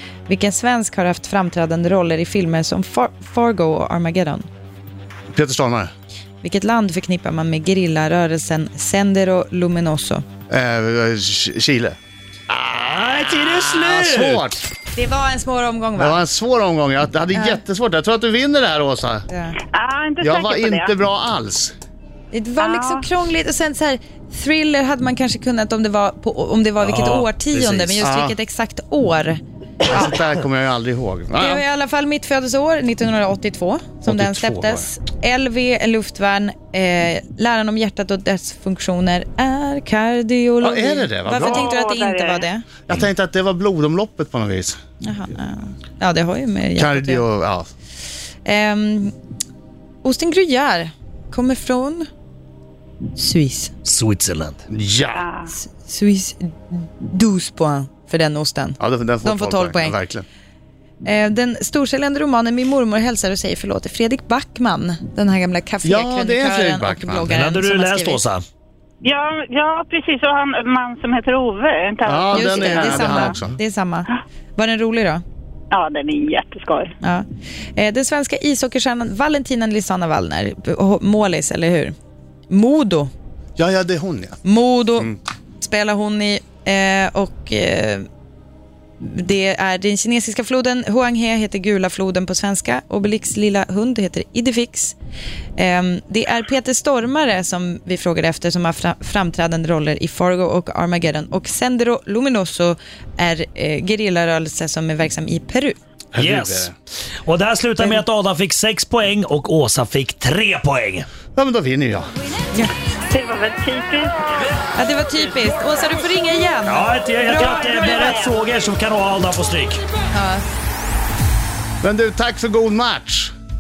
Vilken svensk har haft framträdande roller i filmer som Far- Fargo och Armageddon? Peter Stormare. Vilket land förknippar man med gerillarörelsen Sendero Luminoso? Eh, Ch- Chile. Nej, tiden är Ah, slut! svårt. Det var en svår omgång Det va? var en svår omgång. Jag hade jättesvårt. Jag tror att du vinner det här, Åsa. Ja. Ja, inte Jag säker var på inte det. bra alls. Det var liksom krångligt och sen så här, thriller hade man kanske kunnat om det var, på, om det var vilket Ja, årtionde, precis. men just Ja. vilket exakt år. Sånt där kommer jag ju aldrig ihåg. Det Ja, var i ja. alla fall mitt födelseår, 1982, som den 82 var det. släpptes. LV, en luftvärn, eh, läran om hjärtat och dess funktioner är kardiologi. Ja, är det det? Vad Varför bra. tänkte du att det Ja, där inte är var det. det? Jag tänkte att det var blodomloppet på något vis. Jaha, ja. ja, det har ju med hjärtat att Cardio, göra. ja. Ehm, Osten Gruyère kommer från Suisse. Switzerland. Ja, Suisse 12 poäng för den osten. ja den, den får De får 12 poäng. Ja, verkligen. Eh, Den storsäljande romanen Min mormor hälsar och säger förlåt är Fredrik Backman, den här gamla Ja, det är Fredrik kafékrönikören och Backman. Den bloggaren. hade du som har läst Eh, skrivit- Åsa. Ja, ja precis. Och han, en man som heter Ove. Inte han? Ja, Just den det, är, det är det är han samma. också. Det är samma. Var den rolig då? ja, den är jätteskoj. Ja. Eh, Den svenska ishockeystjärnan Valentina Lisanna Wallner, h- målis, eller hur? Modo, Ja, ja, det är hon ja. Modo spelar hon i eh, och eh, det är den kinesiska floden Huanghe heter gula floden på svenska. Obelix lilla hund heter Idefix. Ehm, det är Peter Stormare som vi frågade efter som har fra- framträdande roller i Fargo och Armageddon. Och Sendero Luminoso är eh, gerillarörelse som är verksam i Peru. Yes. Och det här slutar med att Adam fick 6 poäng och Åsa fick 3 poäng. Ja, men då vinner jag. Det var väl typiskt. Ja, det var typiskt. Åsa, du får ringa igen. Ja, jag, jag, jag tror att det med rätt frågor så kan Adam få stryk. Men du, tack för god match.